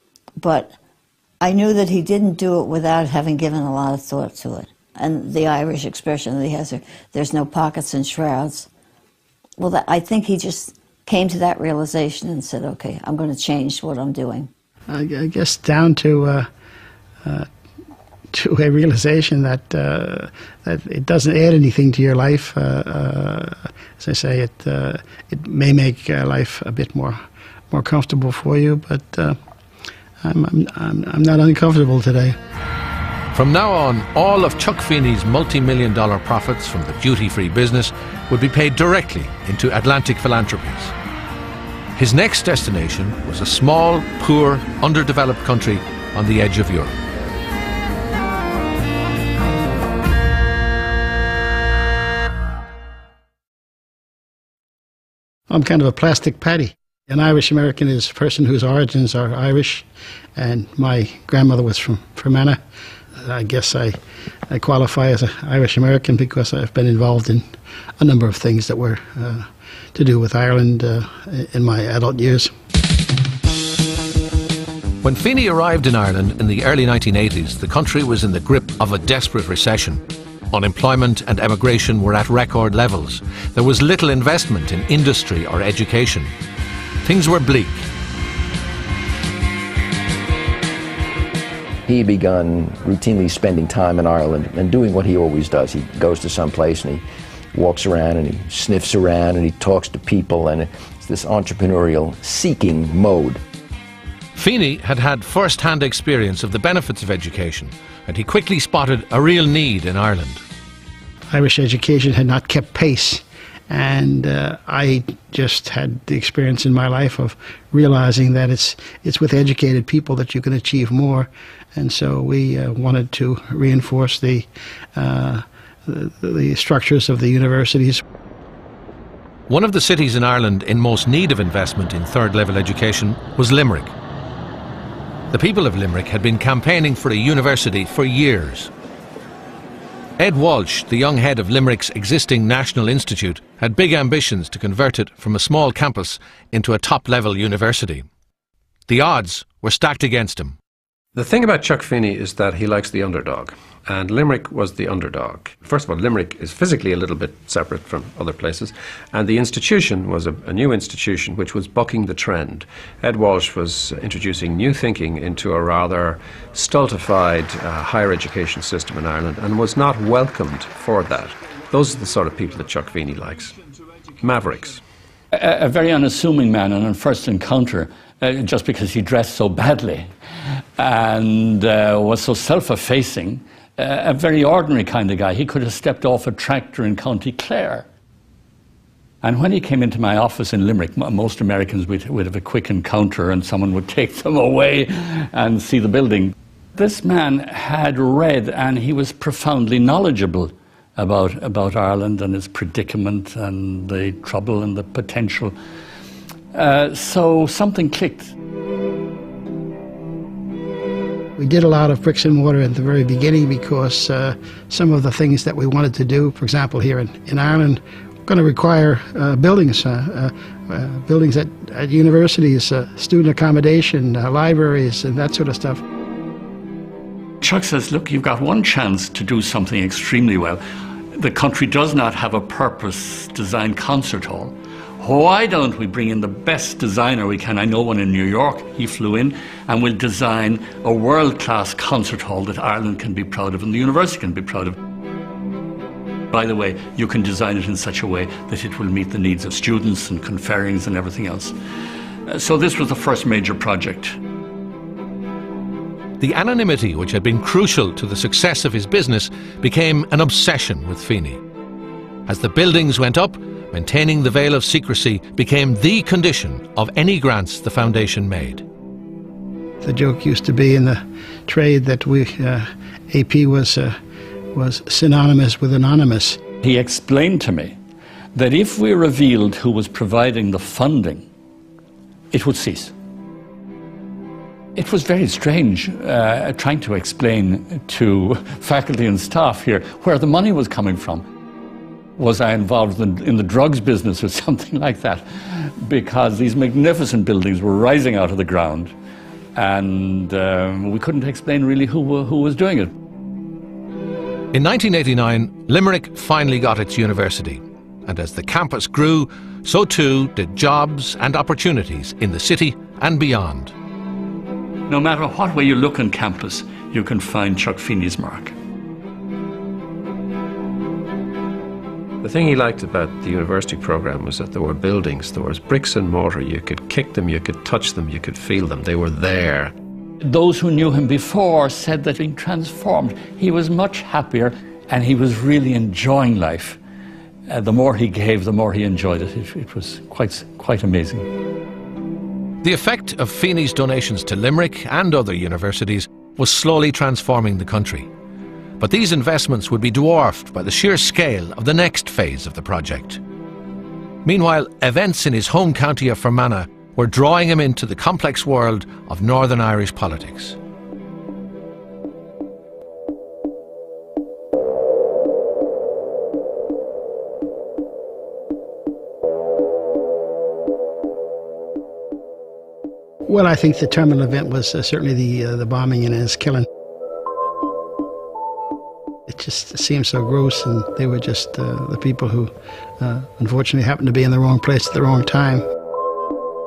But I knew that he didn't do it without having given a lot of thought to it. And the Irish expression that he has, there's no pockets and shrouds. Well, that, I think he just came to that realization and said, okay, I'm going to change what I'm doing. I, guess down to uh, uh, to a realization that uh, that it doesn't add anything to your life. Uh, uh, as I say, it uh, it may make life a bit more more comfortable for you, but I'm, I'm, I'm not uncomfortable today. From now on, all of Chuck Feeney's multi-million dollar profits from the duty-free business would be paid directly into Atlantic Philanthropies. His next destination was a small, poor, underdeveloped country on the edge of Europe. I'm kind of a plastic patty. An Irish American is a person whose origins are Irish, and my grandmother was from Fermanagh. I guess I, I qualify as an Irish American because I've been involved in a number of things that were uh, to do with Ireland uh, in my adult years. When Feeney arrived in Ireland in the early 1980s, the country was in the grip of a desperate recession. Unemployment and emigration were at record levels. There was little investment in industry or education. Things were bleak he began routinely spending time in Ireland and doing what he always does. He goes to some place and he walks around and he sniffs around and he talks to people and it's this entrepreneurial seeking mode. Feeney had had first-hand experience of the benefits of education and he quickly spotted a real need in Ireland. Irish education had not kept pace and uh, I just had the experience in my life of realizing that it's it's with educated people that you can achieve more, and so we uh, wanted to reinforce the, uh, the, the structures of the universities. One of the cities in Ireland in most need of investment in third level education was Limerick. The people of Limerick had been campaigning for a university for years. Ed Walsh, the young head of Limerick's existing National Institute, had big ambitions to convert it from a small campus into a top-level university. The odds were stacked against him. The thing about Chuck Feeney is that he likes the underdog. And Limerick was the underdog. First of all, Limerick is physically a little bit separate from other places, and the institution was a, a, new institution which was bucking the trend. Ed Walsh was introducing new thinking into a rather stultified uh, higher education system in Ireland and was not welcomed for that. Those are the sort of people that Chuck Feeney likes. Mavericks. A, a very unassuming man on a first encounter, uh, just because he dressed so badly and uh, was so self effacing a very ordinary kind of guy. He could have stepped off a tractor in County Clare. And when he came into my office in Limerick, most Americans would, would have a quick encounter and someone would take them away and see the building. This man had read and he was profoundly knowledgeable about, about Ireland and its predicament and the trouble and the potential. Uh, so something clicked. We did a lot of bricks and mortar at the very beginning because uh, some of the things that we wanted to do, for example, here in, in Ireland, going to require uh, buildings, uh, uh, uh, buildings at, at universities, student accommodation, libraries, and that sort of stuff. Chuck says, look, you've got one chance to do something extremely well. The country does not have a purpose designed concert hall why don't we bring in the best designer we can? I know one in New York, he flew in, and we'll design a world class concert hall that Ireland can be proud of and the university can be proud of. By the way, you can design it in such a way that it will meet the needs of students and conferrings and everything else. Uh, so, this was the first major project. The anonymity, which had been crucial to the success of his business, became an obsession with Feeney. As the buildings went up, maintaining the veil of secrecy became the condition of any grants the foundation made. The joke used to be in the trade that we uh, AP was uh, was synonymous with anonymous. He explained to me that if we revealed who was providing the funding, it would cease. It was very strange uh, trying to explain to faculty and staff here where the money was coming from was I involved in, in, the drugs business or something like that? Because these magnificent buildings were rising out of the ground and um, we couldn't explain really who, who was doing it. In 1989, Limerick finally got its university. And as the campus grew, so too did jobs and opportunities in the city and beyond. No matter what way you look on campus, you can find Chuck Feeney's mark. The thing he liked about the university program was that there were buildings, there was bricks and mortar. You could kick them, you could touch them, you could feel them. They were there. Those who knew him before said that being transformed, he was much happier and he was really enjoying life. Uh, the more he gave, the more he enjoyed it. It, it was quite, quite amazing. The effect of Feeney's donations to Limerick and other universities was slowly transforming the country. But these investments would be dwarfed by the sheer scale of the next phase of the project. Meanwhile, events in his home county of Fermanagh were drawing him into the complex world of Northern Irish politics. Well, I think the terminal event was uh, certainly the uh, the bombing in Enniskillen. Just seemed so gross, and they were just uh, the people who uh, unfortunately happened to be in the wrong place at the wrong time.